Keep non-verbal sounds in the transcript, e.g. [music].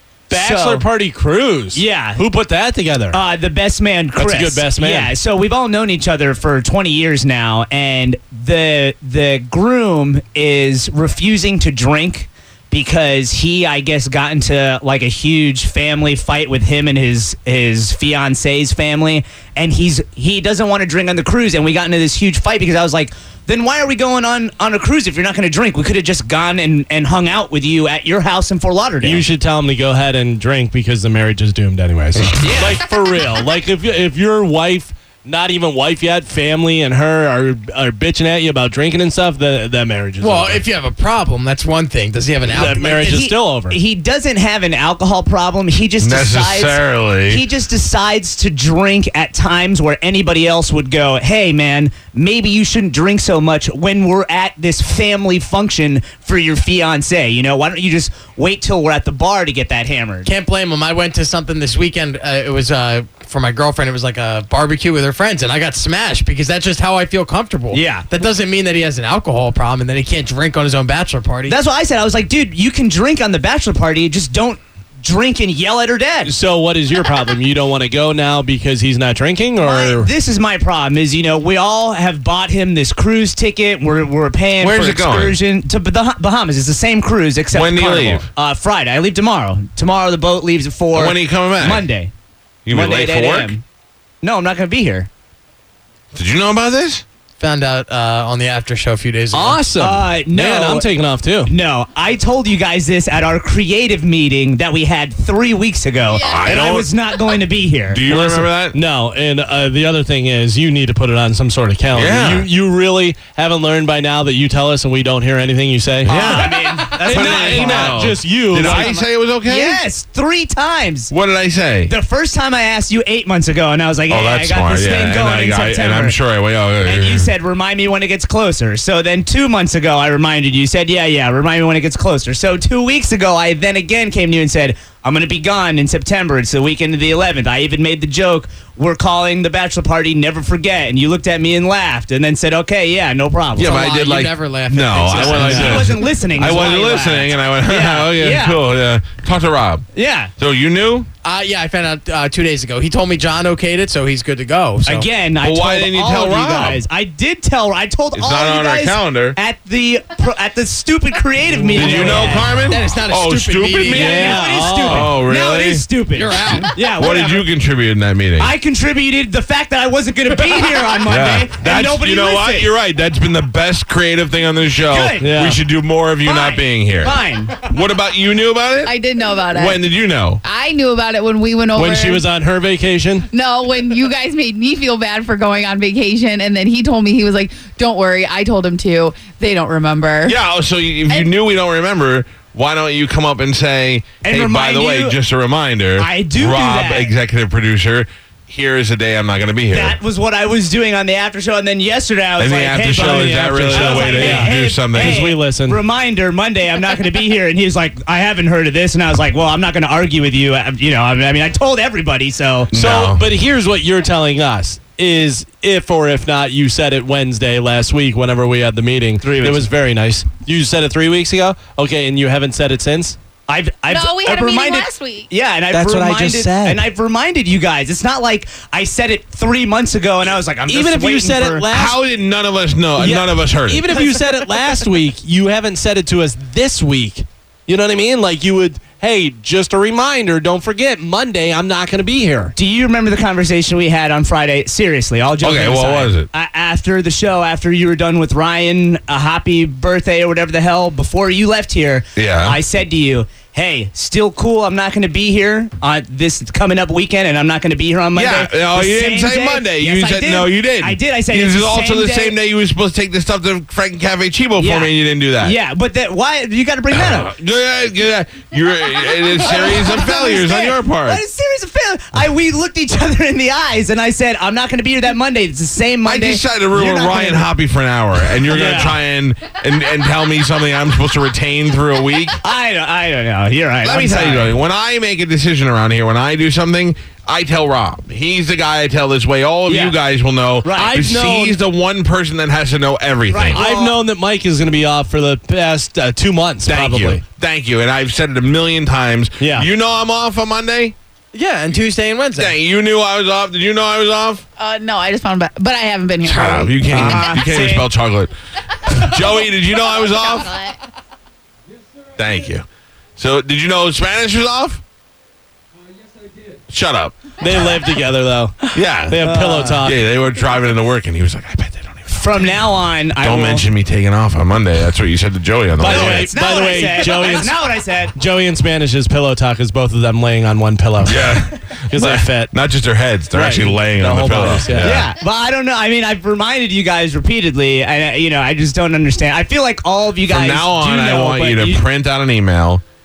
Bachelor So- party cruise. Yeah. Who put that together? Uh, the best man, a Chris. good best man. Yeah. So we've all known each other for 20 years now, and the the groom is refusing to drink because he, I guess, got into like a huge family fight with him and his his fiance's family, and he's he doesn't want to drink on the cruise, and we got into this huge fight because I was like. Then why are we going on, on a cruise if you're not going to drink? We could have just gone and, and hung out with you at your house in Fort Lauderdale. You should tell him to go ahead and drink because the marriage is doomed [laughs] anyways. Like for real. Like if if your wife, not even wife yet, family and her are are bitching at you about drinking and stuff, the that marriage is Well, over. if you have a problem, that's one thing. Does he have an that alcohol? marriage is He- still over. He doesn't have an alcohol problem. He just Necessarily. Decides, he just decides to drink at times where anybody else would go. Hey, man, maybe you shouldn't drink so much when we're at this family function for your fiance. You know, why don't you just wait till we're at the bar to get that hammered? Can't blame him. I went to something this weekend. Uh, it was uh, for my girlfriend. It was like a barbecue with her friends, and I got smashed because that's just how I feel comfortable. Yeah. That doesn't mean that he has an alcohol problem and that he can't drink on his own bachelor party. That's what I said. I was like, dude, you can drink on the bachelor party, just don't drink and yell at her dad. so what is your problem? You don't want to go now because he's not drinking or My- this is my problem is you know we all have bought him this cruise ticket we're, we're paying Where's for it going? excursion to the Bahamas it's the same cruise except When do you Carnival. leave? Uh, Friday I leave tomorrow tomorrow the boat leaves at four And when are you coming back? Monday you were Monday late at for 8 work? a.m. no I'm not gonna be here Did you know about this? Found out uh, on the after show a few days ago. awesome. Uh, no. Man, I'm taking off too. no I told you guys this at our creative meeting that we had three weeks ago I and I don't- was not going to be here [laughs] Do you Listen, remember that? No, and uh, the other thing is you need to put it on some sort of calendar. Yeah. You you really haven't learned by now that you tell us and we don't hear anything you say. Uh, I mean that's And what not, I- and not just you. Did like- I say it was okay? yes three times What did I say? The first time I asked you eight months ago, and I was like, hey, oh, that's I got smart. this Yeah, thing and, going I, in I, September. and I'm sure I. Well, uh, And you said, remind me when it gets closer. So then two months ago, I reminded you. You said, yeah, yeah, remind me when it gets closer. So two weeks ago, I then again came to you and said, I'm going to be gone in September. It's the weekend of the 11th. I even made the joke, we're calling the bachelor party Never Forget. And you looked at me and laughed and then said, okay, yeah, no problem. yeah, a but I lie. did You like never laugh at No, things I like went. that. like He this. wasn't listening. I is why wasn't he laughed. listening, and I went, [laughs] Yeah, "Oh yeah, yeah. cool." Yeah. Talk to Rob. Yeah. So you knew? Uh, yeah, I found out uh, two days ago. He told me John okayed it, so he's good to go. So. Again, I Well, told why didn't you all tell of Rob? you guys. I did tell. I told It's all not of you on our guys calendar. at the pro- at the stupid creative meeting. Did you we know, had. Carmen? That is not a oh, stupid meeting. meeting. Yeah, now it is Oh. stupid. Oh, Now it really? is stupid. You're out. Yeah. What did whatever. you contribute in that meeting? I contributed the fact that I [laughs] wasn't going to be here on Monday, That's, and nobody you know listened. what? You're right. That's been the best creative thing on this show. Good. Yeah. We should do more of you not Fine. being here. Fine. What about you? Knew about it? I did know about it. when did you know? I knew about it when we went over. when she was on her vacation. No, when you guys made me feel bad for going on vacation, and then he told me he was like, "Don't worry, I told him to. They don't remember." Yeah. oh, So you- if you And- knew we don't remember, why don't you come up and say, And "Hey, by remind the way, you- just a reminder. I do do Rob, that. executive producer. Here is a day I'm not going to be here. That was what I was doing on the after show, and then yesterday I was and the like, after "Hey, show buddy, uh, is that after really show. the way to Hey, introduce hey, something? hey, we listen. Reminder Monday, I'm not going to be here. And he was like, I haven't heard of this. And I was like, well, I'm not going to argue with you. I, you know, I mean, I mean, I told everybody. So So, No. but here's what you're telling us is if or if not you said it Wednesday last week whenever we had the meeting. Three weeks. It was very nice. You said it three weeks ago. Okay, and you haven't said it since. I've, I've, No, we I've had a meeting reminded, last week. Yeah, and I've That's what I reminded, just said. and I've reminded you guys. It's not like I said it three months ago, and I was like, I'm just Even if you waiting said it for- last How did none of us know? Yeah. None of us heard it. Even if you said it [laughs] last week, you haven't said it to us this week. You know what I mean? Like you would, hey, just a reminder, don't forget Monday I'm not going to be here. Do you remember the conversation we had on Friday? Seriously, all joking Okay, what aside. was it? A- after the show, after you were done with Ryan, a happy birthday or whatever the hell, before you left here, Yeah. I said to you, "Hey, still cool. I'm not going to be here on this coming up weekend, and I'm not going to be here on Monday." Yeah, no, The you didn't same say day- Monday. Yes, you I said did. no, you did. I did. I said This it's is the also same the day. same day you were supposed to take the stuff to Frank and Cafe Chibo Yeah. for me, and you didn't do that. Yeah, but that why you got to bring that up? Yeah, yeah, You're it is a [sighs] [laughs] series of failures on your part. What a series of failures. I we looked each other in the eyes and I said, I'm not gonna be here that Monday. It's the same I Monday. decided to You're ruin not Ryan gonna- Hoppy for an hour, and you're going to Yeah. try and, and and tell me something I'm supposed to retain through a week. I don't, I don't know. no, you're right. Let I'm me tell you, sorry. something. when I make a decision around here, when I do something, I tell Rob. He's the guy I tell this way. All of Yeah. you guys will know. Right. because I've known- he's the one person that has to know everything. Right. I've known that Mike is going to be off for the past uh, two months, Thank probably. you. Thank you. And I've said it a million times. Yeah. You know I'm off on Monday? Yeah, and Tuesday and Wednesday. Dang, you knew I was off. Did you know I was off? Uh, no, I just found back, but I haven't been here. for a Ah, week. you can't, Ah, even, you can't even see? spell chocolate. Joey, did you know I was off? Thank you. So, did you know Spanish was off? Shut up. They live together, though. Yeah. They have pillow Uh, talk. yeah, they were driving into work, and he was like, I bet they don't even. From now on, I Don't will- mention me taking off on Monday. That's what you said to Joey on the By the way. way, in. That's not by the what I way, said. Joey That's is- not what I said. Joey and Spanish's pillow talk is both of them laying on one pillow Yeah. [laughs] because they're fit. Not just their heads; they're Right. actually laying Their on the whole pillow. bodies, yeah. Yeah, but I don't know. I mean, I've reminded you guys repeatedly, and uh, you know, I just don't understand. I feel like all of you From guys. now do on, I know, want but you to print out an email